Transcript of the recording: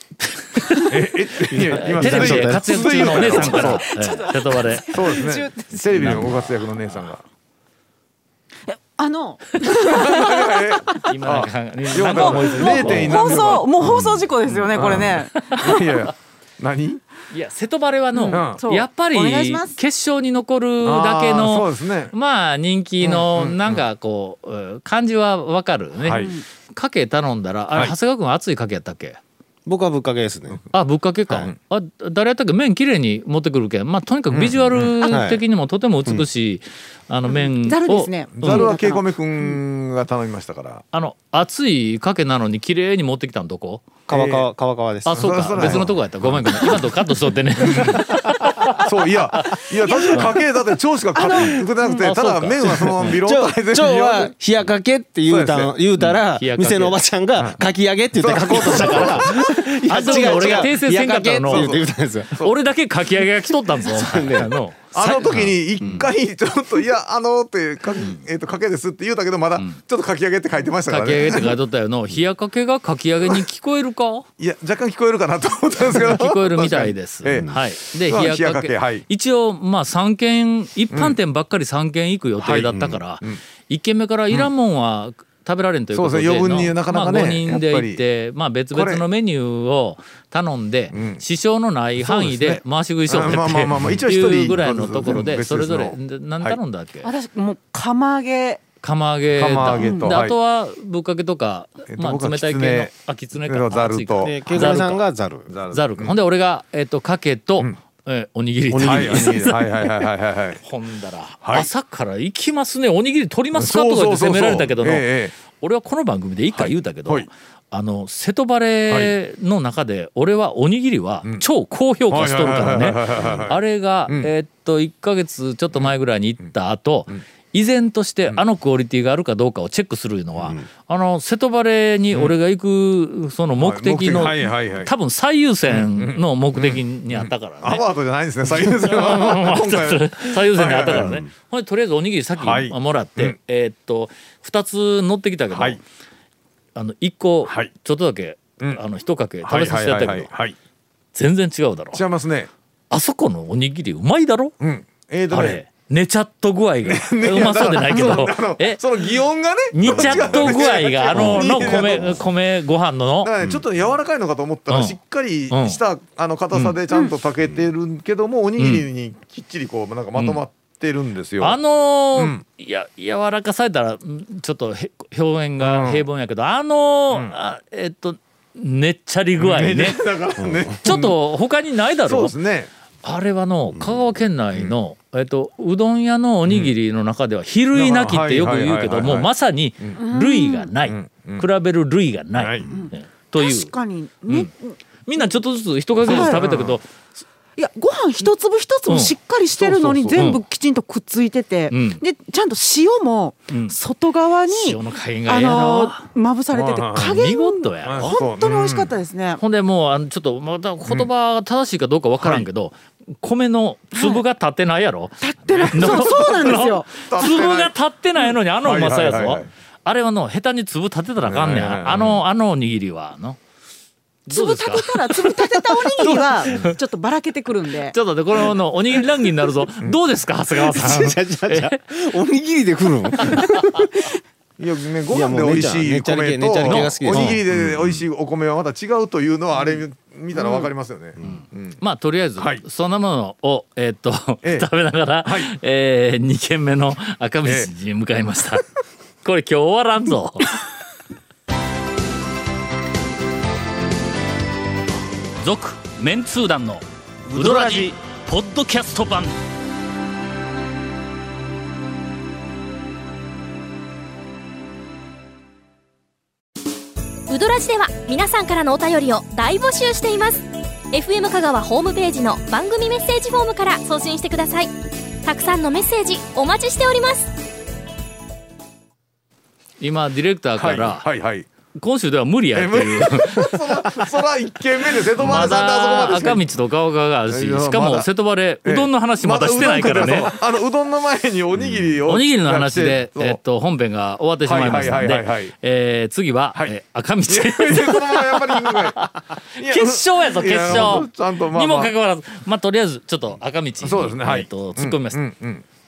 ええ いや今テレビで活躍中のお姉さんかそら、えうー瀬戸バレそうですねテレビでのご活躍の姉さんが あの 今なんかなんか思いついた放送もう放送事故ですよねこれね。いやいや何いや瀬戸バレはの、うんやっぱりそうお願いします決勝に残るだけあーそうのですねまあ人気のなんかこう、うん感じはわかるね、はいかけ頼んだらあれ長谷川君熱いかけやったっけ僕はぶっかけですね。あぶっかけか、あ誰やったっけ麺きれいに持ってくるけん、まあ、とにかくビジュアル的にもとても美しい、あの麺をざるですね。ザルはケイコメくんが頼みましたからあの熱いかけなのにきれいに持ってきたんどこ川川川川です。あそうそからそうや別のとこやったごめんごめん今のとこカットしとってねそういやいや確かに家計だって長しか買ってくれなくあてたそだうか麺はそのままビロンちょとう入れてちょうはる冷やかけって言うたそうの言うたら冷やかけ店のおばちゃんがかき揚げって言って書こうとしたから。いやあそうか俺が訂正せんかったの冷やかけって言って言ったんですよ。俺だけかき揚げが来とったんぞお前あのあの時に一回ちょっと「いやあの」ってか,、えーと「かけです」って言うたけどまだちょっとかき揚げって書いてましたかからき揚げねって書いとったよの冷やかけがかき揚げに聞こえるかいや若干聞こえるかなと思ったんですけど聞こえるみたいです、 ええはいでまあ冷やかけ冷やかけはい一応まあ3軒一般店ばっかり3軒行く予定だったから、一1軒目からいらんもんは食べられんということでそうですね余分になかなかねまあ、5人でやっぱり行って、まあ、別々のメニューを頼んで、ん支障のない範囲そうでです回し食いしようってあまあまあまあまあって一応一人いうぐらいのところで別そ々れのぞれで何頼んだっけ、私もう釜揚げ釜揚げだ釜揚げとではいあとはぶっかけとか、えっとま僕あ、は冷たいき系つねのあきつねうかんざる熱いとかでケグラさんがザルざるざるか、ほんで俺が、えっとかけと、えーおにぎりは いはいはいはいはいはいはいほんだら、はい朝から行きますねおにぎり取りますかとか言って責められたけどの、そうそうそうそうえええ俺はこの番組で一回言うたけど、はいはいあの瀬戸バレーの中で俺はおにぎりは超高評価しとるからねはいはいはいはいはいあれが、んえーっと1ヶ月ちょっと前ぐらいに行った後、依然としてあのクオリティがあるかどうかをチェックするのは、あの瀬戸バレーに俺が行くその目的の、はい目的はいはいはい多分最優先の目的にあったからね。アワードじゃないんですね最優先は今回最優先にあったからねほんでとりあえずおにぎりさっきはいもらって、うんえーっと2つ乗ってきたけど、はいあの1個はいちょっとだけ、うんあの1かけ食はべいさはせいてやはったいけはどいはい全然違うだろ違いますねあそこのおにぎりうまいだろ、うんえーとあねれ寝ちゃっと具 合が、うまそうでないけそうどあのえその擬音がね煮ちゃっと具合 があのの米だ米ご飯ののからねちょっと柔らかいのかと思ったうんらしっかりしたあの硬さでちゃんと炊けてるけどもおにぎりにきっちりこうなんかまとまってるんですよあのーうんいや柔らかされたらんちょっとへ表現が平凡やけど、あのーあえっとねっちゃり具合ねだからねちょっと他にないだそうろですねあれはの香川県内の、えっと、うどん屋のおにぎりの中では「比類なき」ってよく言うけどうんはいはいはいもはういまさに類がない、んうん比べる類がない、はいえという確かにね、みんなちょっとずつ一かけずつ食べたけど、いやご飯一粒一うん粒しっかりしてるのそにうそうそう全部きちんとくっついてて、うんでちゃんと塩もん外側に、塩の加減があええのなまぶされててうん加見減事やろ本当に美味しかったですね、ほんでもうあのちょっとまた言葉が正しいかどうかわからんけど、米の粒が立ってないやろ、立ってないそうそうなんですよ立って粒ないが立ってないのにあのうまさやぞ、はいはいはいはいあれはの下手に粒立てたらあかんねん、はいはいはいあのあのおにぎりはの どうで粒すか立てたら粒立てたおにぎりはちょっとばらけてくるんでちょっとでこののおにぎりランキングになるぞどうですか長谷川 さん おにぎりで来るのいやねごいや飯もでう美味しいねちゃり米系とねちゃり系が好きですおにぎりで美味しいお米はまた違うというのはあれ見たらわかりますよねうんまあとりあえず、はいそんなものをえーっと、ええ食べながら、えー、2軒目の赤道に向かいました、これ今日終わらんぞ続メンツー団のウドラジポッドキャスト版ウドラジでは皆さんからのお便りを大募集しています FM 香川ホームページの番組メッセージフォームから送信してくださいたくさんのメッセージお待ちしております今ディレクターかはいら、はいはい今週では無理やって いうそら一軒目で瀬戸ま丸さんとあそこまだでしか赤道と川川があるしいやしかまもだ瀬戸バレーええうどんの話まだしてないからね、まだうどん食べたそうあのうどんの前におにぎりを、おにぎりの話で、そうえっと、本編が終わってしまいましたのはいはいはいはいではい、えー次は、はいえー赤道。いやそのままやっぱりいいのかいいや 決勝やぞ、い決勝。ちゃんとまあ、にもまかかわらず、まあ、とりあえず、ちょっと赤道に。あ、そうですねはい、えっと、突っ込みました。うんうんうん